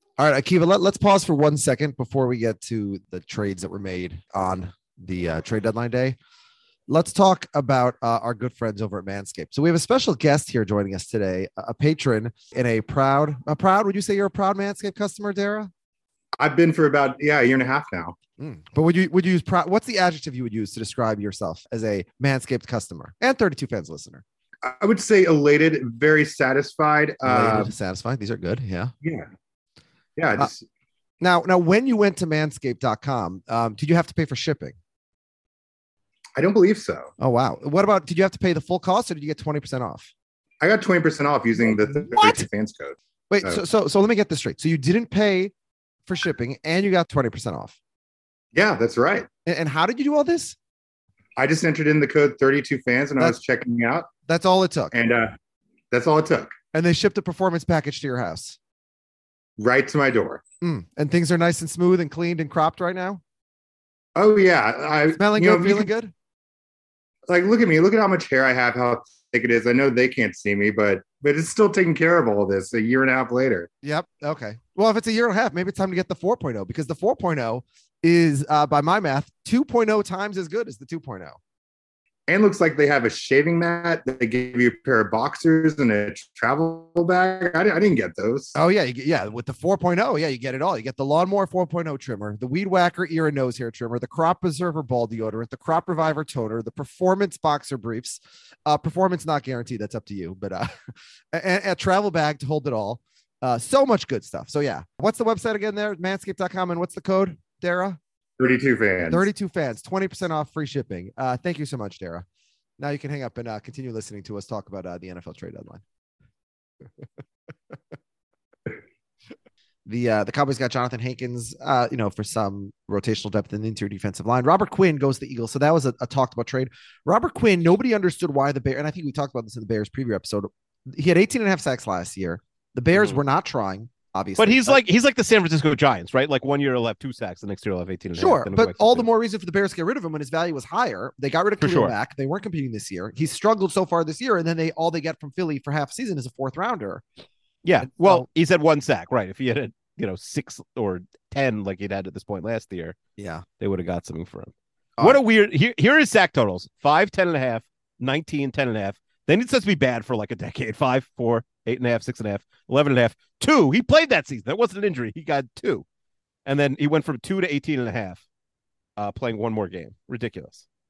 All right, Akiva, let, let's pause for one second before we get to the trades that were made on the uh, trade deadline day. Let's talk about uh, our good friends over at Manscaped. So we have a special guest here joining us today, a patron and a proud, a proud, would you say you're a proud Manscaped customer, Dara? I've been for about yeah a year and a half now. Mm. But would you would you use proud? What's the adjective you would use to describe yourself as a Manscaped customer and 32 fans listener? I- would say elated, very satisfied. Uh, satisfied. These are good. Yeah. yeah, yeah. Uh, Now, now, when you went to Manscaped.com, um, did you have to pay for shipping? I don't believe so. Oh wow! What about? Did you have to pay the full cost, or did you get twenty percent off? I got twenty percent off using the? 32 fans code. Wait, Oh. so, so so let me get this straight. So you didn't pay for shipping, and you got twenty percent off. Yeah, that's right. And, and how did you do all this? I just entered in the code 32 fans when I was checking out, That's all it took, and uh, that's all it took. and they shipped a performance package to your house. Right to my door. Mm. And things are nice and smooth and cleaned and cropped right now. Oh yeah, I Smelling good, feeling can- good. Like, look at me. Look at how much hair I have. How thick it is. I know they can't see me, but but it's still taking care of all this a year and a half later. Yep. Okay. Well, if it's a year and a half, maybe it's time to get the 4.0 because the 4.0 is, uh, by my math, 2.0 times as good as the oh. 2.0. And looks like they have a shaving mat. They give you a pair of boxers and a travel bag. I, I didn't get those. Oh yeah, yeah. With the 4.0, yeah, you get it all. You get the lawnmower 4.0 trimmer, the weed whacker ear and nose hair trimmer, the crop preserver ball deodorant, the crop reviver toner, the performance boxer briefs. Uh, performance not guaranteed. That's up to you. But uh, a, a travel bag to hold it all. Uh, so much good stuff. So yeah, what's the website again? There, manscaped.com, and what's the code, Dara? 32 fans. 32 fans, 20% off free shipping. Uh, thank you so much, Dara. Now you can hang up and uh, continue listening to us talk about uh, the NFL trade deadline. The uh, the Cowboys got Jonathan Hankins, uh, you know, for some rotational depth in the interior defensive line. Robert Quinn goes to the Eagles, so that was a, a talked about trade. Robert Quinn, nobody understood why the Bears, and I think we talked about this in the Bears preview episode. He had 18 and a half sacks last year. The Bears Mhm. were not trying, obviously. But he's like he's like the San Francisco Giants, right? Like one year he'll have two sacks, the next year he'll have 18 and a half, Sure, go but all the more reason for the Bears to get rid of him when his value was higher. They got rid of Khalil sure. Mack. They weren't competing this year. He's struggled so far this year, and then they all they get from Philly for half a season is a fourth rounder. Yeah. And Well, so- he's had one sack, right? If he had a, you know, six or 10 like he'd had at this point last year, Yeah. they would have got something for him. All what right. a weird here here is sack totals 5 10 and a half 19 10 and a half then it says to be bad for like a decade 5 4 8 and a half 6 and a half 11 and a half 2 he played that season that wasn't an injury he got 2 and then he went from 2 to 18 and a half uh playing one more game ridiculous